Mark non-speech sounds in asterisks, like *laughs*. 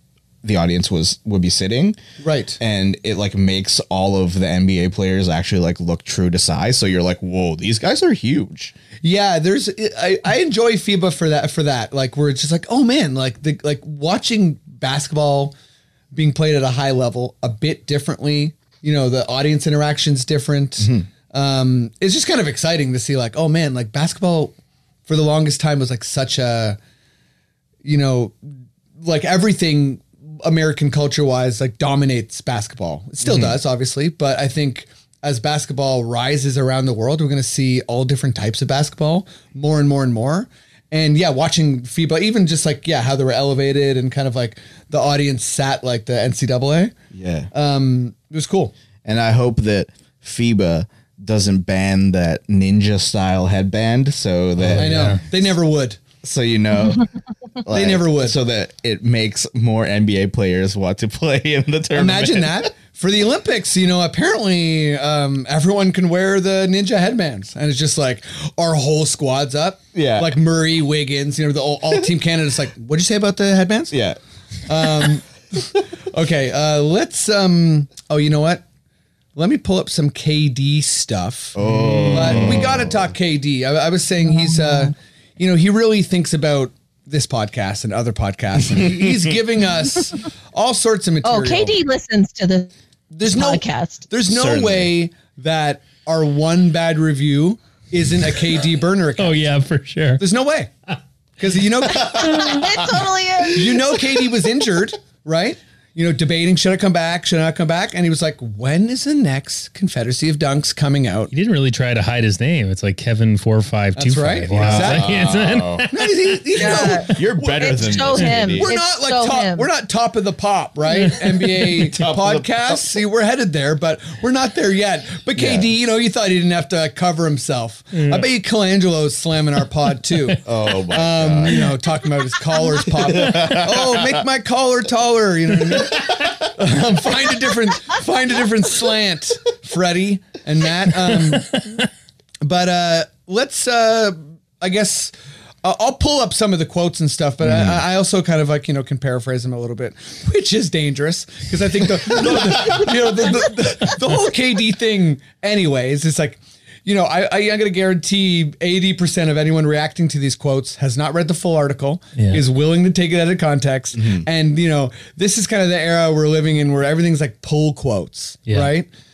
the audience was would be sitting right. and it like makes all of the nba players actually like look true to size so you're like whoa these guys are huge Yeah, there's I, I enjoy FIBA for that for that. Like where it's just like, oh man, like the like watching basketball being played at a high level a bit differently. You know, the audience interaction's different. Um, it's just kind of exciting to see like, oh man, like basketball for the longest time was like such a you know, like everything American culture wise, like dominates basketball. It still does, obviously, but I think as basketball rises around the world, we're going to see all different types of basketball more and more and more. And yeah, watching FIBA, even just like, yeah, how they were elevated and kind of like the audience sat like the NCAA, yeah it was cool. and I hope that FIBA doesn't ban that ninja style headband, so that Oh, I know. They never would. so you know like, never would. so that it makes more NBA players want to *laughs* play in the tournament. Imagine that for the Olympics. You know, apparently um, everyone can wear the ninja headbands, and it's just like our whole squad's up. Yeah. like Murray, Wiggins. You know, the all, *laughs* all Team Canada's like, what'd you say about the headbands? Yeah, Okay, uh, let's. um Oh, you know what? Let me pull up some KD stuff. Oh, but we gotta talk KD. I, I was saying he's, uh you know, he really thinks about this podcast and other podcasts. And he- he's giving us all sorts of Oh, material. KD listens *laughs* to the there's no podcast. There's no Certainly. way that our one bad review isn't a KD burner account. Oh yeah, for sure. There's no way because you know it totally is. you know KD was injured, right? You know, debating should I come back, should I not come back, and he was like, "When is the next Confederacy of Dunks coming out?" He didn't really try to hide his name. It's like Kevin four five two right. five. you know? It's like- it's- No, he- he- you know, you're better *laughs* It's than so this, him. KD. we're It's not like so top. him. We're not top of the pop, right? NBA of the podcast. See, we're headed there, but we're not there yet. But KD, you know, you thought he didn't have to cover himself. I bet you Colangelo's slamming our pod too. Oh my um, you know, talking about his collars pop. oh, make my collar taller. You know, what I mean? *laughs* um, find a different, find a different slant, Freddie and Matt. Um, but uh, let's, uh, I guess. I- I'll pull up some of the quotes and stuff, but Mm-hmm. I, I also kind of like you know can paraphrase them a little bit, which is dangerous because I think the, the, you know, the, the, the whole KD thing, anyways, it's like you know, I, I I'm gonna guarantee 80% of anyone reacting to these quotes has not read the full article, Yeah. Mm-hmm. is willing to take it out of context. And you know, this is kind of the era we're living in where everything's like pull quotes, Yeah. right?